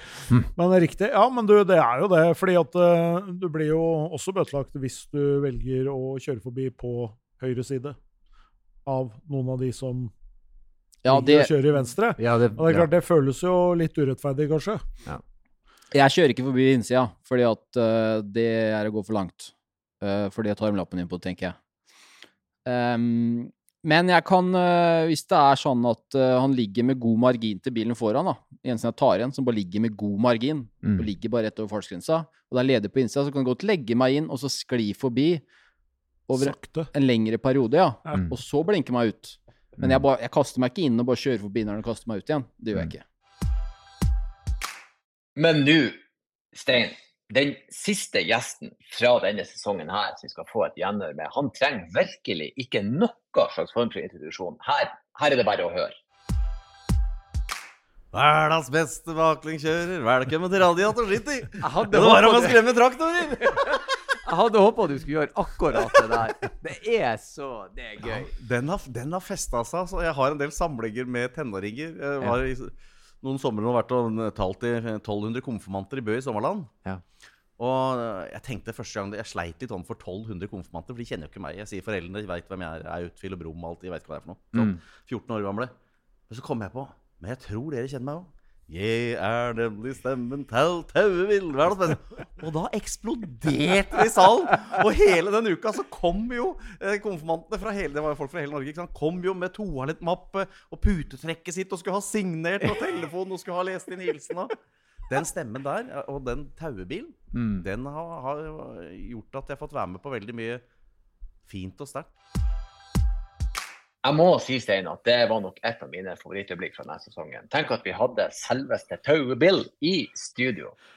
Men det er riktig. Ja, men du, det er jo det. Fordi at eh, du blir jo også bøtelagt hvis du velger å kjøre forbi på høyre side av noen av de som Ja, det, kjører i venstre. Ja, det, Og det er klart, det føles jo litt urettferdig, kanskje. jeg kjører ikke forbi innsida, fordi at uh, det er å gå for langt. Uh, fordi jeg tar de lappen inn på, tenker jeg. Ehm, men jeg kan, eh, hvis det er sånn at eh, han ligger med god margin til bilen foran, da, Jensen jeg tar igjen, som bare ligger med god margin, Mm. og ligger bare rett over fartsgrensa, og det er ledig på innsida, så kan jeg godt legge meg inn og så skli forbi over Sakte. en lengre periode, ja. Ja. Mm. Og så blinke meg ut. Men jeg, bare, jeg kaster meg ikke inn og bare kjører forbi når den kaster meg ut igjen. Det gjør jeg ikke. Men nå, Stein, den siste gjesten fra denne sesongen her, som vi skal få et gjenhør med, han trenger virkelig ikke noe slags form for introduksjon. Her, her er det bare å høre. Verdens beste baklengkjører, velkommen til Radiator City! Det var om å skremme traktorer! Jeg hadde håpa du skulle gjøre akkurat det der. Det er så Det er gøy. Den har, den har festa seg. Altså. jeg har en del samlinger med tenåringer. Jeg var i, noen somre og vært og talt i 1200 konfirmanter i Bø i Sommerland. Ja. Og jeg tenkte første gang Jeg sleit litt om for 1200 konfirmanter, for de kjenner jo ikke meg. Jeg sier foreldrene de veit hvem jeg er. Jeg er utfyll og brom og alt. De vet hva det er for noe. Sånn, 14 år gamle. Men så kom jeg på Men jeg tror dere kjenner meg òg. Jeg er nemlig stemmen til Taue Verdens. Og da eksploderte det i salen! Og hele den uka så kom jo eh, konfirmantene fra hele Det var jo folk fra hele Norge. ikke sant? Kom jo med toalettmappe og putetrekket sitt og skulle ha signert på telefonen og skulle ha lest inn hilsen. Den stemmen der, eh, og den tauebilen, Mm. den har, har gjort at jeg har fått være med på veldig mye fint og sterkt. Jeg må si, Stein, at det var nok et av mine favorittøyeblikk fra denne sesongen. Tenk at vi hadde selveste Taue Bill i studio.